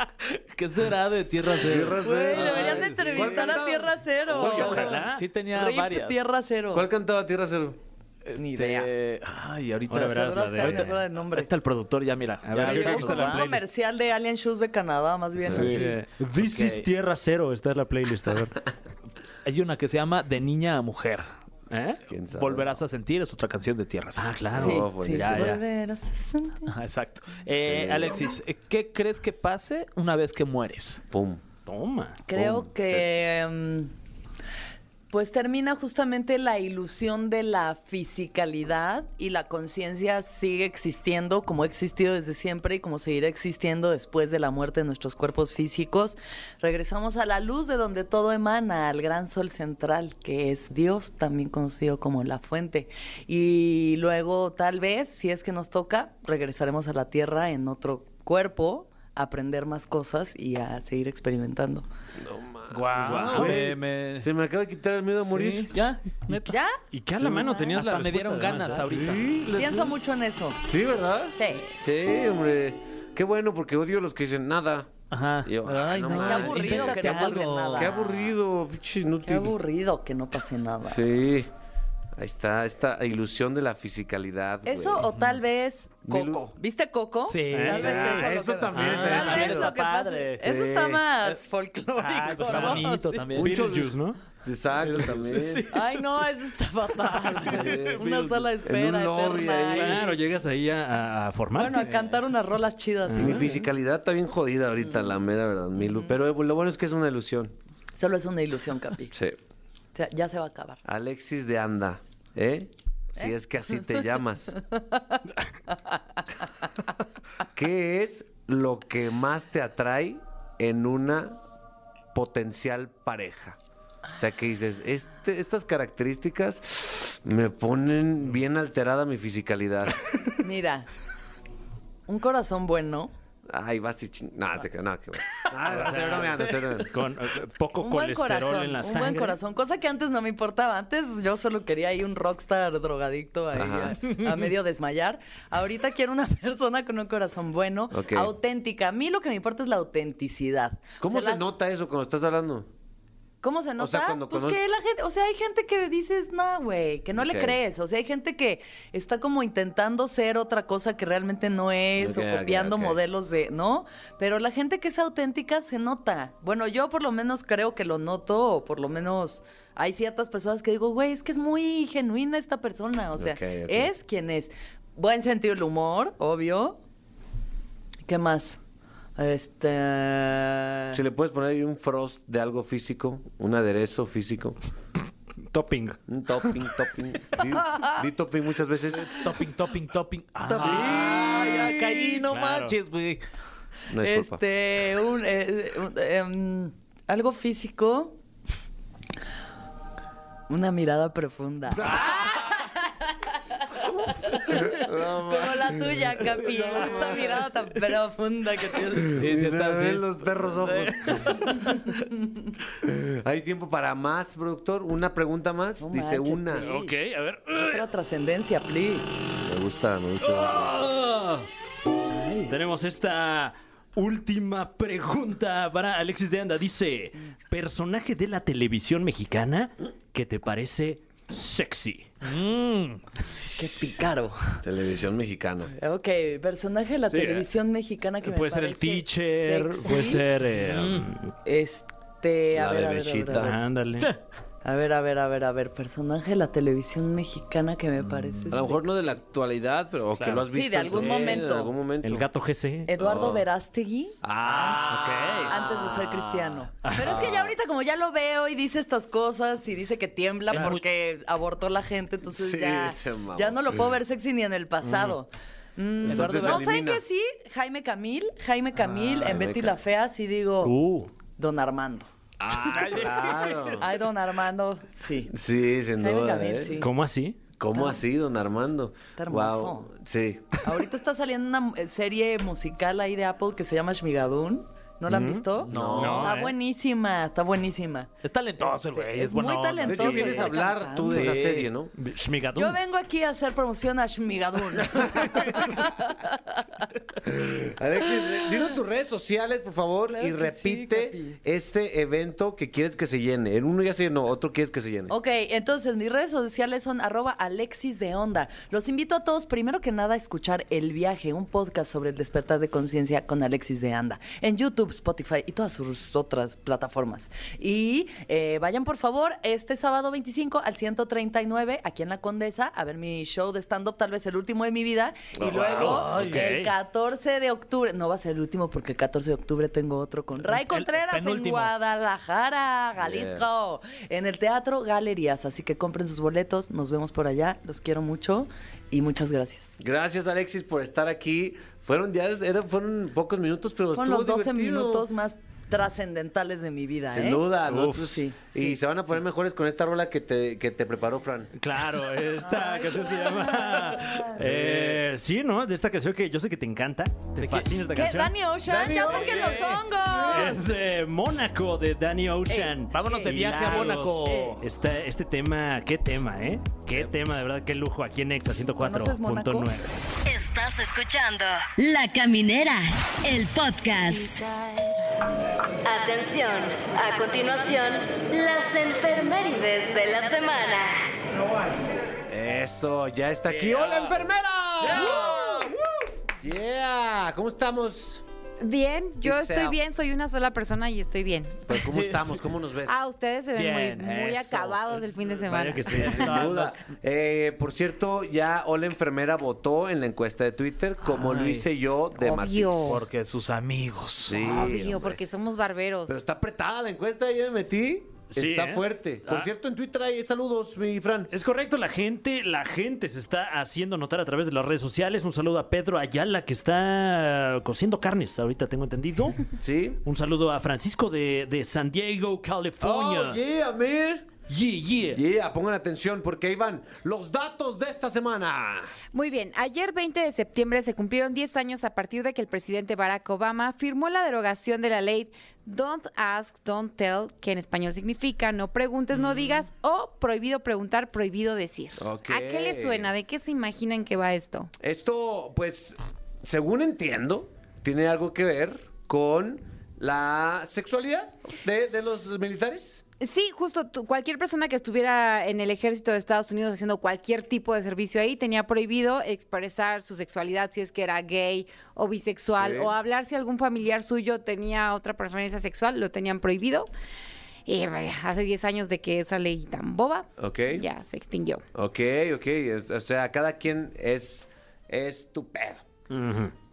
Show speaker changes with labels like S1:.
S1: ¿Qué será de tierra cero?
S2: Tierra
S3: Güey,
S2: Cero.
S3: deberían de
S2: Ay, sí.
S3: entrevistar a
S2: ¿Cuál
S3: Tierra Cero.
S1: Oye,
S4: ojalá.
S1: Sí tenía
S3: Rip
S1: varias.
S3: Tierra Cero.
S2: ¿Cuál cantaba Tierra Cero?
S3: Ni idea.
S1: Eh, ay, ahorita
S4: Ahora verás
S3: Seguro
S4: la
S3: hasta
S4: de-
S3: no me acuerdo del nombre.
S1: Ahorita el productor ya mira.
S4: A ver, yo
S3: Oye,
S4: creo que
S3: como
S4: está
S3: un
S4: la playlist.
S3: comercial de Alien Shoes de Canadá, más bien. así.
S2: Eh,
S4: This is Tierra Cero. Está en la playlist. A ver.
S1: Hay una que se llama De niña a mujer.
S4: ¿Eh?
S2: ¿Quién sabe?
S1: Volverás a sentir es otra canción de tierra cero.
S4: Ah, claro.
S3: Sí,
S2: No, pues
S3: sí,
S2: ya,
S3: sí,
S2: ya.
S3: volverás a sentir.
S1: Ajá, Exacto. Eh, Alexis, eh, ¿qué crees que pase una vez que mueres?
S2: Pum.
S4: Toma.
S3: Creo
S2: Pum,
S3: que mm, pues termina justamente la ilusión de la fisicalidad y la conciencia sigue existiendo como ha existido desde siempre y como seguirá existiendo después de la muerte de nuestros cuerpos físicos. Regresamos a la luz de donde todo emana, al gran sol central que es Dios, también conocido como la fuente. Y luego tal vez, si es que nos toca, regresaremos a la tierra en otro cuerpo a aprender más cosas y a seguir experimentando.
S1: Guau.
S2: Güey, Se me acaba de quitar el miedo a morir.
S1: ¿Ya?
S3: ¿Ya?
S4: ¿Y qué a la mano tenías la
S1: Hasta me dieron
S4: respuesta,
S1: ganas
S4: además,
S1: ahorita.
S3: Pienso mucho en eso.
S2: Sí, ¿verdad?
S3: Sí.
S2: Sí, hombre. Qué bueno, porque odio los que dicen nada.
S1: Ajá.
S2: Yo,
S1: Ay,
S2: no
S1: no.
S2: manches.
S3: Qué aburrido que
S1: Invéntate
S3: no pase
S1: algo.
S3: nada.
S2: Qué aburrido, pinche inútil.
S3: Qué aburrido que no pase nada.
S2: Sí. Ahí está, esta ilusión de la fisicalidad. güey.
S3: Eso o tal vez
S2: Milu-
S3: Coco. ¿Viste Coco?
S1: Sí.
S3: Tal vez
S2: Ah,
S3: eso.
S2: eso también
S3: Tal
S2: está
S3: vez
S1: chido.
S3: lo que pase.
S1: Padre.
S3: Eso
S2: Sí.
S3: está más folclórico.
S1: Ah, pues está
S3: ¿no?
S1: bonito
S3: Sí.
S1: también.
S4: Beetlejuice, ¿no?
S2: Exacto, también.
S3: Ay, no, eso está fatal. güey. Una sola espera
S2: En un lobby
S3: eterna.
S2: ahí.
S3: ahí.
S4: Claro, llegas ahí a, a- a formarte.
S3: Bueno, a cantar unas rolas chidas.
S2: Mi
S3: ¿no? Mm.
S2: fisicalidad está bien jodida ahorita, la mera verdad, Milu. Pero eh, lo bueno es que es una ilusión.
S3: Solo es una ilusión, Capi.
S2: Sí.
S3: O sea, ya se va a acabar.
S2: Alexis de Anda, ¿eh? Si es que así te llamas. ¿Qué es lo que más te atrae en una potencial pareja? O sea, que dices, este- estas características me ponen bien alterada mi fisicalidad.
S3: Mira, un corazón bueno,
S2: Ay, vas y ching... No, te... no, qué bueno. Ah, estoy bromeando, estoy bromeando.
S4: Con eh, poco
S3: un buen
S4: colesterol
S3: corazón,
S4: en la
S3: un
S4: sangre.
S3: buen corazón, cosa que antes no me importaba. Antes yo solo quería ahí un rockstar drogadicto ahí a, a medio desmayar. Ahorita quiero una persona con un corazón bueno,
S2: Ok.
S3: auténtica. A mí lo que me importa es la autenticidad.
S2: ¿Cómo
S3: O sea,
S2: se
S3: la-
S2: nota eso cuando estás hablando?
S3: ¿Cómo se nota?
S2: cuando
S3: pues
S2: conoces-
S3: que la gente, o sea, hay gente que dices, no, güey, que no
S2: Ok.
S3: le crees. O sea, hay gente que está como intentando ser otra cosa que realmente no es,
S2: Ok,
S3: o
S2: ok,
S3: copiando
S2: ok.
S3: modelos de, ¿no? Pero la gente que es auténtica se nota. Bueno, yo por lo menos creo que lo noto, o por lo menos hay ciertas personas que digo, güey, es que es muy genuina esta persona. O sea,
S2: Ok, ok.
S3: es quien es. Buen sentido del humor, obvio. ¿Qué más? Este. Ah.
S2: Si le puedes poner ahí un frost de algo físico, un aderezo físico.
S4: Topping.
S2: Un topping, topping. Di, di topping muchas veces.
S1: Topping, topping, topping. Ah.
S3: Ay, ya caí, no
S4: Claro.
S3: manches, güey.
S2: No es culpa.
S3: Este, un, eh, un, em, algo físico. Una mirada profunda. Como la tuya, Capi. Esa mirada tan profunda que tienes.
S2: Y se ven los perros ojos. ¿Hay tiempo para más, productor? ¿Una pregunta más?
S3: No
S2: Dice
S3: manches,
S2: una.
S3: Pili.
S4: Ok, a ver.
S3: Otra trascendencia, please.
S2: Me gusta, me gusta.
S4: Ah. Tenemos esta última pregunta para Alexis de Anda. Dice, personaje de la televisión mexicana que te parece sexy.
S2: Mm.
S3: Qué picaro.
S2: Televisión mexicana.
S3: Ok, personaje de la
S4: Sí, eh.
S3: televisión mexicana que me
S4: puede ser el
S3: parece
S4: teacher,
S3: sexy. Mm.
S4: puede ser... eh,
S3: Este, a
S2: La
S3: ver,
S2: de
S3: a ver, a ver, a
S2: Bechita.
S3: ver.
S4: Ándale.
S3: A ver, a ver, a ver, a ver, personaje de la televisión mexicana que me parece.
S2: A lo mejor no de la actualidad, pero o que
S4: Claro.
S2: lo has
S3: Sí,
S2: visto.
S3: de algún
S2: en-
S3: momento.
S2: En algún momento.
S4: El gato GC.
S3: Eduardo
S2: Oh.
S3: Verástegui
S2: Ah, ok.
S3: antes de ser cristiano.
S4: Ah.
S3: Pero es que ya ahorita como ya lo veo y dice estas cosas y dice que tiembla
S4: Era muy-
S3: porque abortó la gente, entonces
S2: Sí,
S3: ya,
S2: se mamó.
S3: ya no lo puedo ver sexy ni en el pasado. Mm,
S2: Entonces
S3: no
S2: elimina.
S3: sé qué sí, Jaime Camil, Jaime Camil en
S2: Jaime
S3: Betty
S2: Camil.
S3: la Fea sí digo
S4: Uh.
S3: Don Armando.
S2: Ah, claro.
S3: Ay, Don Armando, sí.
S2: Sí, sin
S3: Jaime
S2: duda.
S3: Camil,
S2: ¿eh?
S3: sí.
S4: ¿Cómo así?
S2: ¿Cómo así, don Armando?
S3: Está hermoso.
S2: Wow. Sí.
S3: Ahorita está saliendo una eh, serie musical ahí de Apple que se llama Shmigadun. ¿No la han visto?
S1: No.
S4: No,
S3: Está
S4: eh.
S3: buenísima, está buenísima.
S1: Es talentoso el güey.
S3: Es
S1: Es, buena
S3: muy
S1: onda.
S2: De
S3: talentoso.
S2: hecho,
S3: Entonces,
S2: vienes a hablar tú de esa
S1: Sí.
S2: serie, ¿no?
S4: Shmigadun.
S3: Yo vengo aquí a hacer promoción a Shmigadun.
S2: Alexis, re- dinos tus redes sociales, por favor,
S3: Claro
S2: y
S3: que sí,
S2: repite
S3: Capi.
S2: este evento que quieres que se llene. En uno ya se llenó, otro quieres que se llene.
S3: ok, entonces mis redes sociales son arroba Alexis de Onda. Los invito a todos, primero que nada, a escuchar El Viaje, un podcast sobre el despertar de conciencia con Alexis de Anda. En YouTube, Spotify y todas sus otras plataformas. Y eh, vayan, por favor, este sábado 25 al 139, aquí en La Condesa, a ver mi show de stand-up, tal vez el último de mi vida. Y
S4: Oh, Wow,
S3: luego
S4: ok.
S3: el 14 de octubre, no va a ser el último porque el 14 de octubre tengo otro con Ray
S1: El
S3: Contreras en
S1: penúltimo.
S3: Guadalajara, Jalisco, en el Teatro Galerías. Así que compren sus boletos, nos vemos por allá, los quiero mucho y muchas gracias.
S2: Gracias, Alexis, por estar aquí. Fueron ya, era- fueron pocos minutos, pero
S3: Con
S2: Pues
S3: los
S2: estuvo
S3: 12
S2: divertido.
S3: minutos más trascendentales de mi vida.
S2: Sin
S3: ¿eh?
S2: duda, ¿no?
S3: Uf,
S2: Pues,
S3: sí,
S2: y
S3: sí,
S2: se van a poner mejores con esta rola que te, que te preparó Fran.
S4: Claro,
S2: eh.
S4: esta canción se llama. Eh, sí, ¿no? De esta canción que yo sé que te encanta. Te fascina esta
S3: ¿Qué?
S4: canción.
S3: Dani Ocean,
S2: Danny
S3: ya
S2: Ocean.
S3: saquen los hongos.
S4: Es eh, Mónaco de Danny Ocean.
S3: Ey,
S1: vámonos de
S4: Y
S1: viaje a
S4: Lagos.
S1: Mónaco.
S4: Eh, Está, este tema, qué tema, ¿eh? Qué tema, de verdad, qué lujo aquí en Exa
S3: ¿Conoces Mónaco?
S4: 104.9.
S5: Estás escuchando La Caminera, el podcast. Atención, a continuación, las enfermerides de la semana.
S2: Eso, ya está aquí. ¡Hola, enfermera! Yeah. ¿Cómo estamos?
S6: Bien, yo
S2: Itzel.
S6: estoy bien, soy una sola persona y estoy bien.
S2: Pues, ¿Cómo estamos? ¿Cómo nos ves?
S6: Ah, ustedes se ven
S1: Bien,
S6: muy, muy
S1: eso.
S6: acabados del fin de semana.
S4: Vaya que sí.
S2: Sin duda. Eh, por cierto, ya Hola Enfermera votó en la encuesta de Twitter como
S1: Ay.
S2: lo hice yo de
S6: Obvio.
S2: Matiz.
S1: Porque sus amigos.
S2: Sí,
S6: Obvio,
S2: hombre.
S6: porque somos barberos.
S2: Pero está apretada la encuesta, yo me metí.
S4: Sí,
S2: está
S4: ¿eh?
S2: fuerte. Por
S4: Ah.
S2: cierto, en Twitter hay saludos, mi Fran.
S4: Es correcto, la gente, la gente se está haciendo notar a través de las redes sociales. Un saludo a Pedro Ayala que está cociendo carnes, ahorita tengo entendido.
S2: ¿Sí?
S4: Un saludo a Francisco de, de San Diego, California.
S2: Oh, yeah, man.
S4: Yeah, yeah.
S2: Yeah, pongan atención porque ahí van los datos de esta semana.
S6: Muy bien, ayer 20 de septiembre se cumplieron 10 años a partir de que el presidente Barack Obama firmó la derogación de la ley Don't Ask, Don't Tell, que en español significa no preguntes, no digas o prohibido preguntar, prohibido decir.
S2: Ok.
S6: ¿A qué le suena? ¿De qué se imaginan que va esto?
S2: Esto, pues, según entiendo, tiene algo que ver con la sexualidad de, de los militares.
S6: Sí, justo tú- cualquier persona que estuviera en el ejército de Estados Unidos haciendo cualquier tipo de servicio ahí tenía prohibido expresar su sexualidad si es que era gay o bisexual
S7: Sí.
S6: o hablar si algún familiar suyo tenía otra preferencia sexual, lo tenían prohibido. Y vaya, hace 10 años de que esa ley tan boba
S2: Ok.
S6: ya se extinguió.
S2: Ok, ok. es- o sea, cada quien es, es tu pedo.